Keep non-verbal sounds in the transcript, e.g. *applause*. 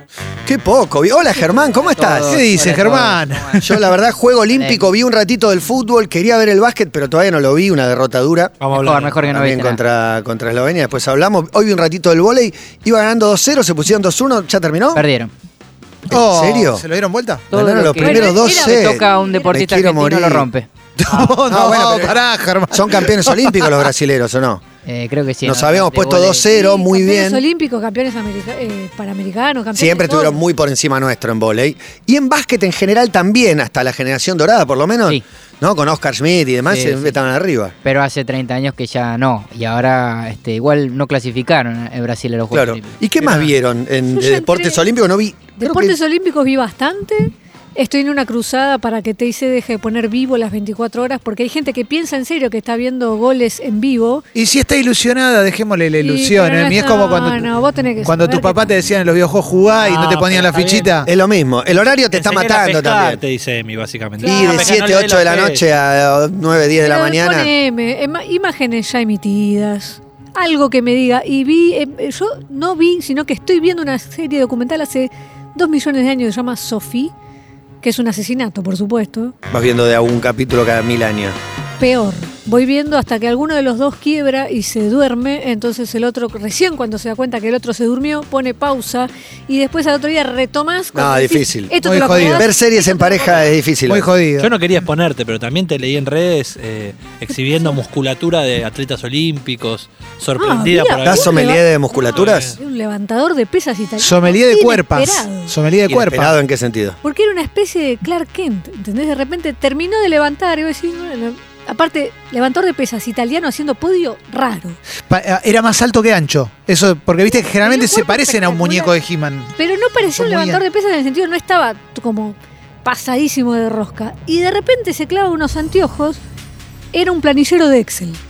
Qué poco. vi- Hola Germán, ¿cómo estás? Ah, ¿Qué dice, Hola, Germán? todos, ¿cómo Yo la verdad juego olímpico, vi un ratito del fútbol, quería ver el básquet, pero todavía no lo vi, una derrota dura. Vamos a Mejor, hablar. mejor que no También viste nada. contra, contra Eslovenia, después hablamos. Hoy vi un ratito del volei, iba ganando 2-0, se pusieron 2-1, ¿ya terminó? Perdieron. ¿En *laughs* Oh, serio? ¿Se lo dieron vuelta? Todo Ganaron lo los que- primeros Bueno, dos era- sets. Eh, Toca a un deportista me quiero argentino lo morir. rompe. *laughs* No, no, no, bueno, pero- pará, Germán. Son campeones olímpicos los brasileros, ¿o no? Eh, creo que sí. Nos ¿no? habíamos De puesto volei. 2-0, Sí, muy campeones bien. olímpicos, campeones america- eh, panamericanos, campeones Siempre de todo. estuvieron muy por encima nuestro en volei. Y en básquet en general también, hasta la generación dorada por lo menos, Sí. ¿no? Con Oscar Schmidt y demás, Sí, se sí. estaban arriba. Pero hace 30 años que ya no. Y ahora este, igual no clasificaron en Brasil a los Juegos Claro. Olímpicos. ¿Y qué más vieron en Yo de ya deportes entré- olímpicos? No vi. creo que- Deportes olímpicos vi bastante. Estoy en una cruzada para que TIC deje de poner vivo las 24 horas, porque hay gente que piensa en serio que está viendo goles en vivo. Y si está ilusionada, dejémosle la Y, ilusión. pero ¿eh? no Y es está- como cuando, no, vos tenés que cuando saber tu que- papá te decía en los videojuegos jugá y no Ah, te ponían la pero está fichita. Es lo mismo. El horario te está Enseñar a matando pescar, también. Te dice Emi, básicamente. Y Ah, de pescar, 7, no 8 de la lees los noche peces. a 9, 10 de la Pero mañana. poneme, em- imágenes ya emitidas, algo que me diga. Y vi, eh, eh, yo no vi, sino que estoy viendo una serie documental hace dos millones de años, se llama Sophie, que es un asesinato, por supuesto. Vas viendo de algún capítulo cada mil años. Peor, voy viendo hasta que alguno de los dos quiebra y se duerme, entonces el otro, recién cuando se da cuenta que el otro se durmió, pone pausa y después al otro día retomas. cuando No, decís, difícil. Esto Muy te lo jodido. acordás, Ver series esto en te lo pareja acordás". es difícil. Muy jodido. Yo no quería exponerte, pero también te leí en redes eh, exhibiendo musculatura de atletas olímpicos, sorprendida Ah, mira, por ¿Estás algo. Dazo- sommelier de musculaturas? No, Un levantador de pesas italiano. Sommelier de cuerpas. Inesperado. Sommelier de cuerpas. ¿Inesperado en qué sentido? Porque era una especie de Clark Kent, ¿entendés? De repente terminó de levantar y vos decís, bueno, aparte, levantador de pesas italiano haciendo podio raro. Pa- Era más alto que ancho. Eso, porque viste que generalmente Tenía un se cuerpo parecen a un muñeco de He-Man. Pero no parecía Son muy un levantador de pesas en el sentido, no estaba t- como pasadísimo de rosca. Y de repente se clava unos anteojos, era un planillero de Excel.